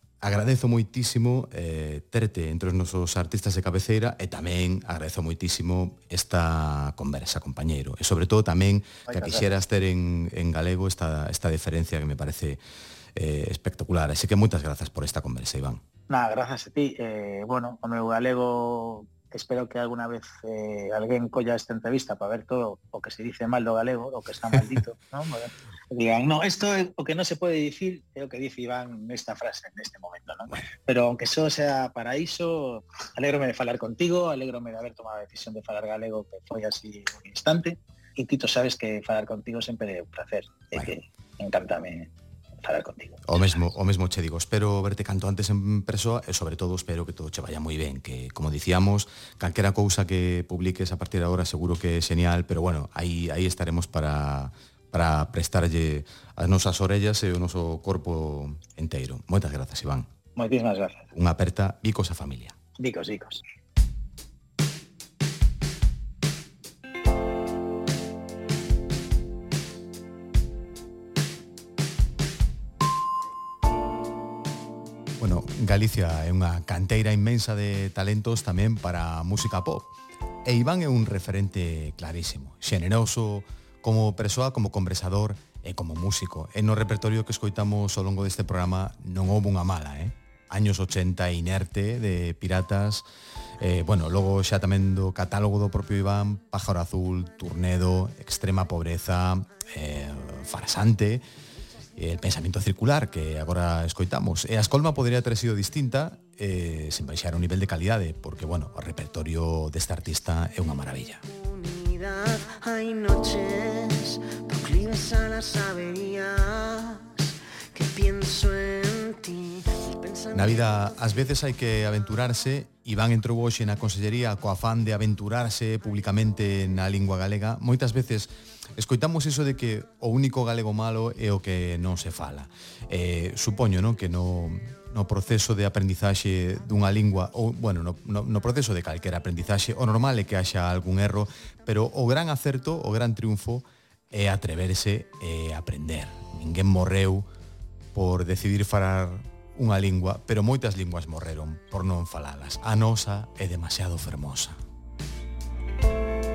agradezo moitísimo eh, terte entre os nosos artistas de cabeceira e tamén agradezo moitísimo esta conversa, compañeiro. E sobre todo tamén que a quixeras ter en, en galego esta, esta diferencia que me parece eh, espectacular. Así que moitas grazas por esta conversa, Iván. Nada, gracias a ti. Eh, bueno, o meu galego espero que alguna vez eh, alguén colla esta entrevista para ver todo o que se dice mal do galego, o que está maldito, ¿no? Digan, no, esto é o que non se pode dicir é o que dice Iván nesta frase, neste momento, ¿no? Pero aunque só sea para iso, alégrome de falar contigo, alégrome de haber tomado a decisión de falar galego que foi así un instante, e Tito sabes que falar contigo sempre é un placer, que encantame falar contigo. O mesmo, o mesmo che digo, espero verte canto antes en persoa e sobre todo espero que todo che vaya moi ben, que como dicíamos, calquera cousa que publiques a partir de agora seguro que é genial, pero bueno, aí aí estaremos para para prestarlle as nosas orellas e o noso corpo enteiro. Moitas grazas, Iván. Moitísimas grazas. Unha aperta, bicos a familia. Bicos, bicos. Galicia é unha canteira inmensa de talentos tamén para música pop. E Iván é un referente clarísimo, xeneroso como persoa, como conversador e como músico. E no repertorio que escoitamos ao longo deste programa non houve unha mala, eh? Años 80 inerte de Piratas, eh, bueno, logo xa tamén do catálogo do propio Iván, Pájaro Azul, Turnedo, Extrema Pobreza, eh, Farsante, el pensamento circular que agora escoitamos. E a escolma poderia ter sido distinta eh, sen baixar o nivel de calidade, porque, bueno, o repertorio deste artista é unha maravilla. Hai noches proclives a las averías que pienso en ti. Na vida, ás veces hai que aventurarse Iván entrou hoxe na Consellería co afán de aventurarse publicamente na lingua galega. Moitas veces Escoitamos iso de que o único galego malo é o que non se fala. Eh, supoño, non, que no no proceso de aprendizaxe dunha lingua ou, bueno, no, no, no proceso de calquera aprendizaxe, o normal é que haxa algún erro, pero o gran acerto, o gran triunfo é atreverse e aprender. Ninguén morreu por decidir falar unha lingua, pero moitas linguas morreron por non falalas. A nosa é demasiado fermosa.